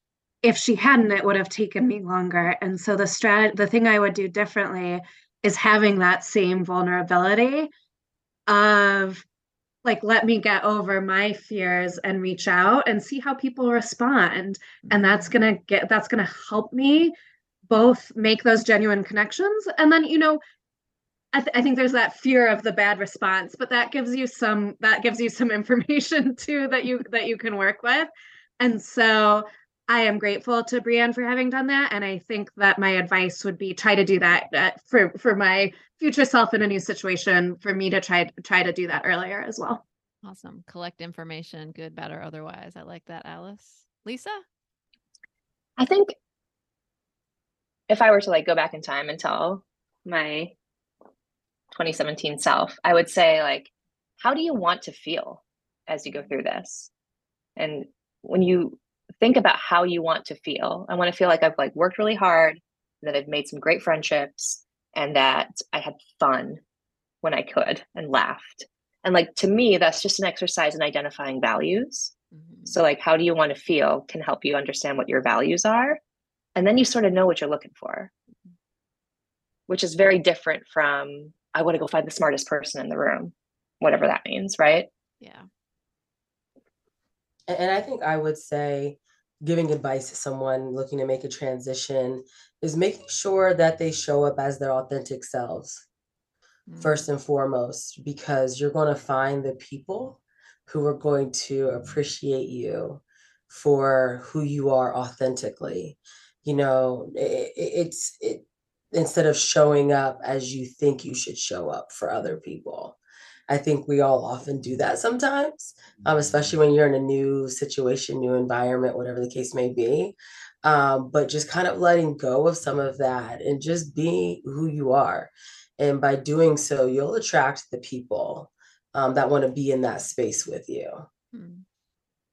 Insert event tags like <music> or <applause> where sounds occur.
if she hadn't, it would have taken me longer. And so the strat, the thing I would do differently is having that same vulnerability of like let me get over my fears and reach out and see how people respond. And that's going to get that's going to help me both make those genuine connections. And then you know I, th- I think there's that fear of the bad response but that gives you some that gives you some <laughs> information too that you that you can work with. And so i am grateful to brianne for having done that and i think that my advice would be try to do that uh, for for my future self in a new situation for me to try try to do that earlier as well Awesome. Collect information, good, bad, or otherwise. I like that, Alice. Lisa? I think if I were to like go back in time and tell my 2017 self, I would say like, how do you want to feel as you go through this? And when you think about how you want to feel, I want to feel like I've like worked really hard, that I've made some great friendships, and that I had fun when I could and laughed. And like to me, that's just an exercise in identifying values. Mhm. So, like, how do you want to feel can help you understand what your values are. And then you sort of know what you're looking for, which is very different from, I want to go find the smartest person in the room, whatever that means, right? Yeah. And I think I would say giving advice to someone looking to make a transition is making sure that they show up as their authentic selves Mm. first and foremost, because you're going to find the people who are going to appreciate you for who you are authentically. You know, i- i- it's it instead of showing up as you think you should show up for other people. I think we all often do that sometimes, um, especially when you're in a new situation, new environment, whatever the case may be. Um, but just kind of letting go of some of that and just be who you are. And by doing so, you'll attract the people um, that want to be in that space with you. Mm.